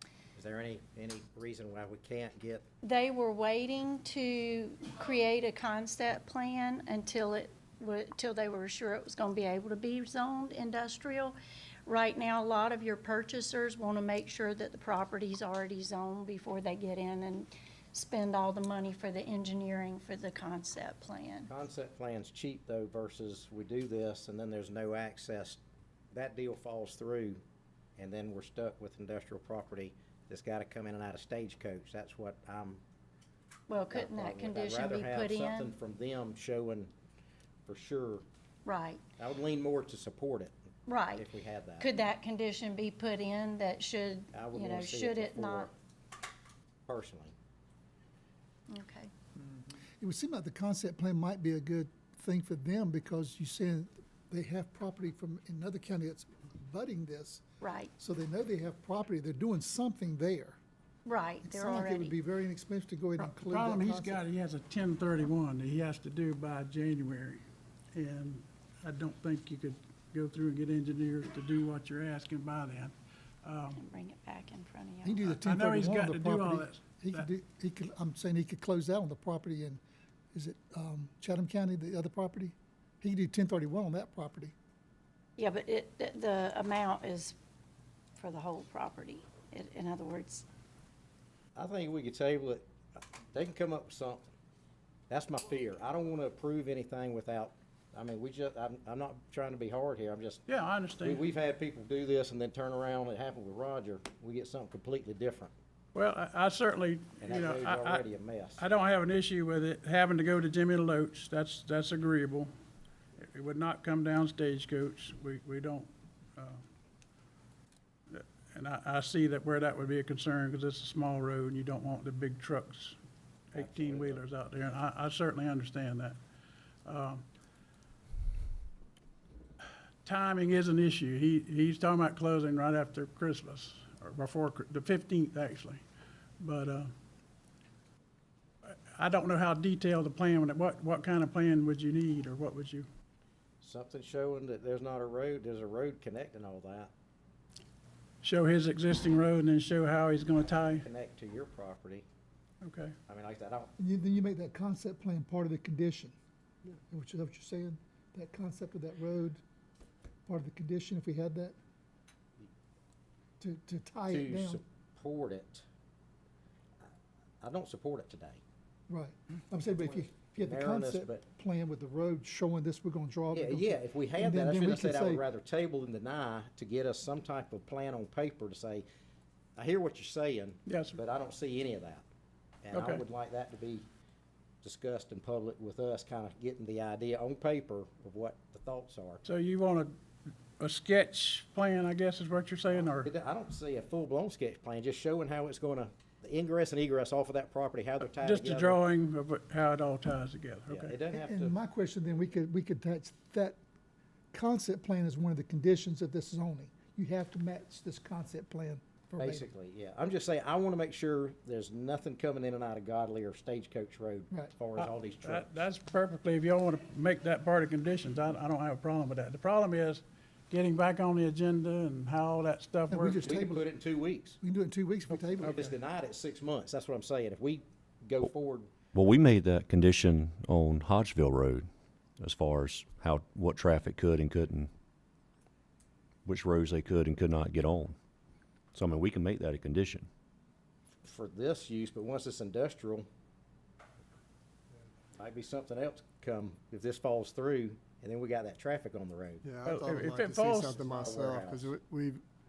Is there any, any reason why we can't get, They were waiting to create a concept plan until it, wa- till they were sure it was gonna be able to be zoned industrial. Right now, a lot of your purchasers wanna make sure that the property's already zoned before they get in and spend all the money for the engineering for the concept plan. concept plans cheap though versus we do this and then there's no access? That deal falls through and then we're stuck with industrial property that's gotta come in and out of stagecoach. That's what I'm. Well, couldn't that problem with. condition be put I'd rather have something in? from them showing for sure. Right, I would lean more to support it right. if we had that. Could that condition be put in that should, I would you know, wanna see should it before, not? Personally. Okay. It would seem like the concept plan might be a good thing for them because you said they have property from another county that's butting this. Right, So they know they have property, they're doing something there. right, It they're sounds like already. It would be very inexpensive to go ahead and include that Problem he's concept. got, he has a ten thirty-one that he has to do by January. And I don't think you could go through and get engineers to do what you're asking by then. and bring it back in front He can of do you. the I ten know he's thirty-one on the got to do all property. this, He could but- do, he could, I'm saying he could close out on the property in, is it, um, Chatham County, the other property? He could do ten thirty-one on that property. Yeah, but it, the- the amount is for the whole property. In- In other words, I think we could table it. They can come up with something. That's my fear. I don't want to approve anything without, I mean, we just, I'm, I'm not trying to be hard here. I'm just, Yeah, we, I understand. we've had people do this and then turn around. It happened with Roger. We get something completely different. Well, I- I certainly, And you that know, road's I, I, already a mess. I don't have an issue with it having to go to Jimmy Loach. That's, that's agreeable. It- It would not come down Stagecoach. We, we don't, uh, and I, I see that where that would be a concern because it's a small road and you don't want the big trucks, eighteen wheelers out there. And I, I certainly understand that. Um, Timing is an issue. He, he's talking about closing right after Christmas or before, Chri- the fifteenth actually. But, uh, I don't know how detailed the plan, would- what, what kind of plan would you need, or what would you? Something showing that there's not a road, there's a road connecting all that, Show his existing road and then show how he's gonna tie? connect to your property. Okay. I mean, like I said, I don't, And you, then you make that concept plan part of the condition, which is what you're saying, that concept of that road, part of the condition, if we had that, to, to tie it to down, support it. I- I don't support it today. right. I'm saying, but if you, if you had the Narrowness, concept but- plan with the road showing this, we're gonna draw. it, we're Yeah, gonna- yeah, if we had and that, then- that's what then we I said, can I would say- rather table than deny to get us some type of plan on paper to say, I hear what you're saying. Yes, sir. But I don't see any of that. And I Okay. would like that to be discussed in public with us, kind of getting the idea on paper of what the thoughts are. So you want a, a sketch plan, I guess is what you're saying, or, It- I don't see a full-blown sketch plan, just showing how it's gonna, the ingress and egress off of that property, how they're tied together. just a drawing of what- how it all ties together, Yeah, it okay? doesn't have And to, my question then, we could, we could touch, that concept plan is one of the conditions of this zoning. You have to match this concept plan verbatim. basically, yeah. I'm just saying, I wanna make sure there's nothing coming in and out of Godly or Stagecoach Road Right. as far as all these trucks. That- That's perfectly, if y'all wanna make that part of conditions, I, I don't have a problem with that. The problem is getting back on the agenda and how all that stuff And we works. just We can table it. put it in two weeks. We can do it in two weeks if we table it. If it's denied at six months, that's what I'm saying. If we go forward, Well, we made that condition on Hodgeville Road as far as how, what traffic could and couldn't, which roads they could and could not get on. So, I mean, we can make that a condition. for this use, but once it's industrial, might be something else come if this falls through, and then we got that traffic on the road. Yeah, Well, I thought Oh, if- I'd if like it to see falls- something Not a myself, because warehouse. we,